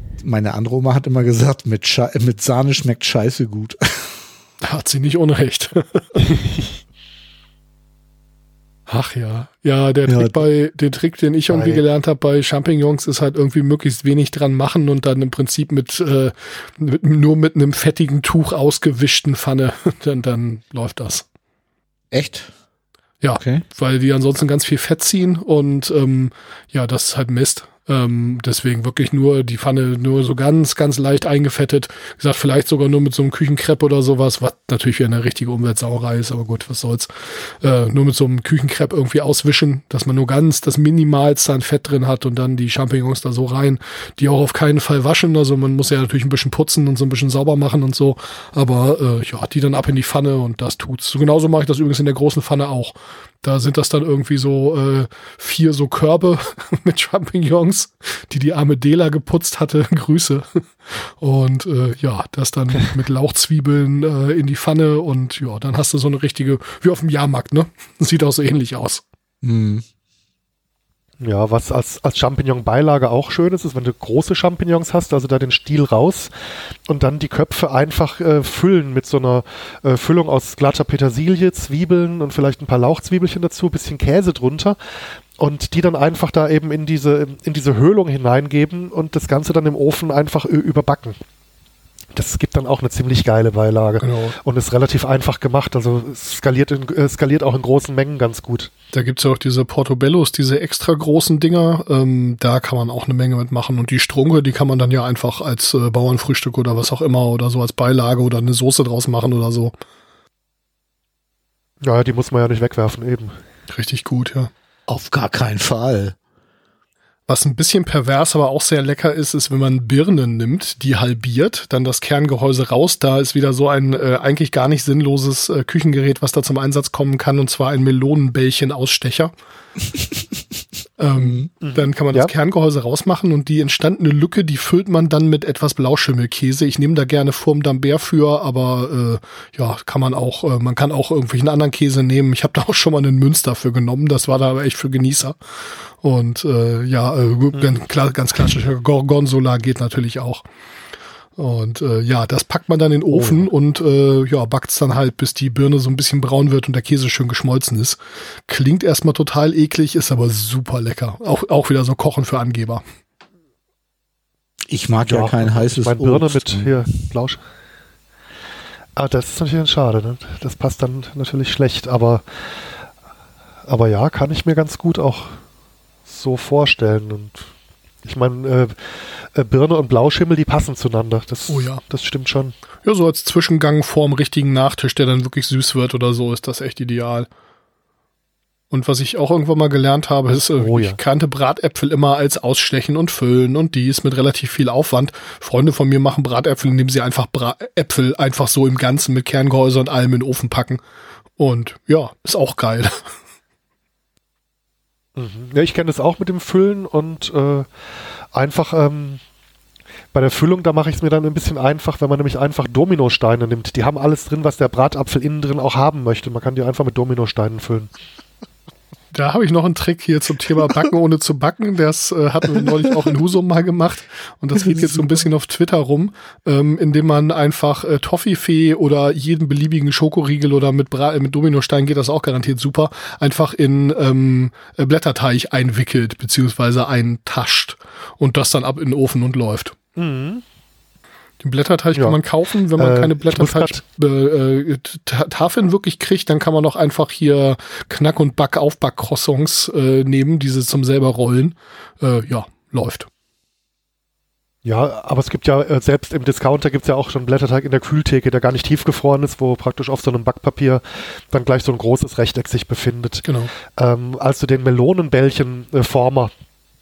Meine andere Oma hat immer gesagt, mit, Sche mit Sahne schmeckt Scheiße gut. Hat sie nicht unrecht. Ach ja. Ja, der ja, Trick bei, den Trick, den ich irgendwie gelernt habe bei Champignons, ist halt irgendwie möglichst wenig dran machen und dann im Prinzip mit, äh, mit nur mit einem fettigen Tuch ausgewischten Pfanne, dann, dann läuft das. Echt? Ja, okay. weil die ansonsten ganz viel Fett ziehen und ähm, ja, das ist halt Mist. Ähm, deswegen wirklich nur die Pfanne nur so ganz, ganz leicht eingefettet. Wie gesagt, vielleicht sogar nur mit so einem Küchenkrepp oder sowas, was natürlich wieder eine richtige Umweltsauerei ist, aber gut, was soll's. Äh, nur mit so einem Küchenkrepp irgendwie auswischen, dass man nur ganz das Minimalste an Fett drin hat und dann die Champignons da so rein, die auch auf keinen Fall waschen. Also man muss ja natürlich ein bisschen putzen und so ein bisschen sauber machen und so. Aber äh, ja, die dann ab in die Pfanne und das tut's. So genauso mache ich das übrigens in der großen Pfanne auch. Da sind das dann irgendwie so äh, vier so Körbe mit Champignons, die die arme Dela geputzt hatte. Grüße. Und äh, ja, das dann mit Lauchzwiebeln äh, in die Pfanne und ja, dann hast du so eine richtige, wie auf dem Jahrmarkt, ne? Sieht auch so ähnlich aus. Hm. Ja, was als, als Champignon-Beilage auch schön ist, ist, wenn du große Champignons hast, also da den Stiel raus und dann die Köpfe einfach äh, füllen mit so einer äh, Füllung aus glatter Petersilie, Zwiebeln und vielleicht ein paar Lauchzwiebelchen dazu, bisschen Käse drunter und die dann einfach da eben in diese, in diese Höhlung hineingeben und das Ganze dann im Ofen einfach überbacken. Das gibt dann auch eine ziemlich geile Beilage. Genau. Und ist relativ einfach gemacht. Also es skaliert, in, äh, skaliert auch in großen Mengen ganz gut. Da gibt's ja auch diese Portobellos, diese extra großen Dinger. Ähm, da kann man auch eine Menge mitmachen. Und die Strunke, die kann man dann ja einfach als äh, Bauernfrühstück oder was auch immer oder so als Beilage oder eine Soße draus machen oder so. Ja, die muss man ja nicht wegwerfen, eben. Richtig gut, ja. Auf gar keinen Fall. Was ein bisschen pervers, aber auch sehr lecker ist, ist, wenn man Birnen nimmt, die halbiert, dann das Kerngehäuse raus. Da ist wieder so ein äh, eigentlich gar nicht sinnloses äh, Küchengerät, was da zum Einsatz kommen kann, und zwar ein Melonenbällchen-Ausstecher. ähm, mhm. Dann kann man das ja. Kerngehäuse rausmachen und die entstandene Lücke, die füllt man dann mit etwas Blauschimmelkäse. Ich nehme da gerne Fourme d'Ambert für, aber äh, ja, kann man auch, äh, man kann auch irgendwelchen anderen Käse nehmen. Ich habe da auch schon mal einen Münster für genommen, das war da aber echt für Genießer. Und äh, ja, äh, mhm. ganz, ganz klassischer Gorgonzola geht natürlich auch. Und äh, ja, das packt man dann in den Ofen oh. und äh, ja, backt's dann halt, bis die Birne so ein bisschen braun wird und der Käse schön geschmolzen ist. Klingt erstmal total eklig, ist aber super lecker. Auch, auch wieder so Kochen für Angeber. Ich mag ja, ja kein heißes mein Birne mit hier Blausch. Ah, das ist natürlich schade. Ne? Das passt dann natürlich schlecht, aber aber ja, kann ich mir ganz gut auch so vorstellen. Und ich meine, äh, äh, Birne und Blauschimmel, die passen zueinander. Das, oh ja. das stimmt schon. Ja, so als Zwischengang vorm richtigen Nachtisch, der dann wirklich süß wird oder so, ist das echt ideal. Und was ich auch irgendwann mal gelernt habe, ist, äh, oh, ja. ich kannte Bratäpfel immer als Ausstechen und Füllen und dies mit relativ viel Aufwand. Freunde von mir machen Bratäpfel, indem sie einfach Bra Äpfel einfach so im Ganzen mit Kerngehäuse und allem in den Ofen packen. Und ja, ist auch geil. Mhm. Ja, ich kenne das auch mit dem Füllen und äh, einfach ähm, bei der Füllung, da mache ich es mir dann ein bisschen einfach, wenn man nämlich einfach Dominosteine nimmt. Die haben alles drin, was der Bratapfel innen drin auch haben möchte. Man kann die einfach mit Dominosteinen füllen. Da habe ich noch einen Trick hier zum Thema Backen ohne zu backen. Das äh, hatten wir neulich auch in Husum mal gemacht. Und das geht jetzt so ein bisschen auf Twitter rum, ähm, indem man einfach äh, Toffifee oder jeden beliebigen Schokoriegel oder mit, Bra mit Dominostein geht das auch garantiert super, einfach in ähm, äh, Blätterteig einwickelt beziehungsweise eintascht und das dann ab in den Ofen und läuft. Mhm. Den Blätterteig ja. kann man kaufen, wenn man äh, keine Blätterteig-Tafeln äh, wirklich kriegt, dann kann man auch einfach hier Knack- und Back-Aufback-Croissants äh, nehmen, diese zum selber rollen. Äh, ja, läuft. Ja, aber es gibt ja, äh, selbst im Discounter gibt es ja auch schon Blätterteig in der Kühltheke, der gar nicht tiefgefroren ist, wo praktisch auf so einem Backpapier dann gleich so ein großes Rechteck sich befindet. Genau. Ähm, als du den Melonenbällchen-Former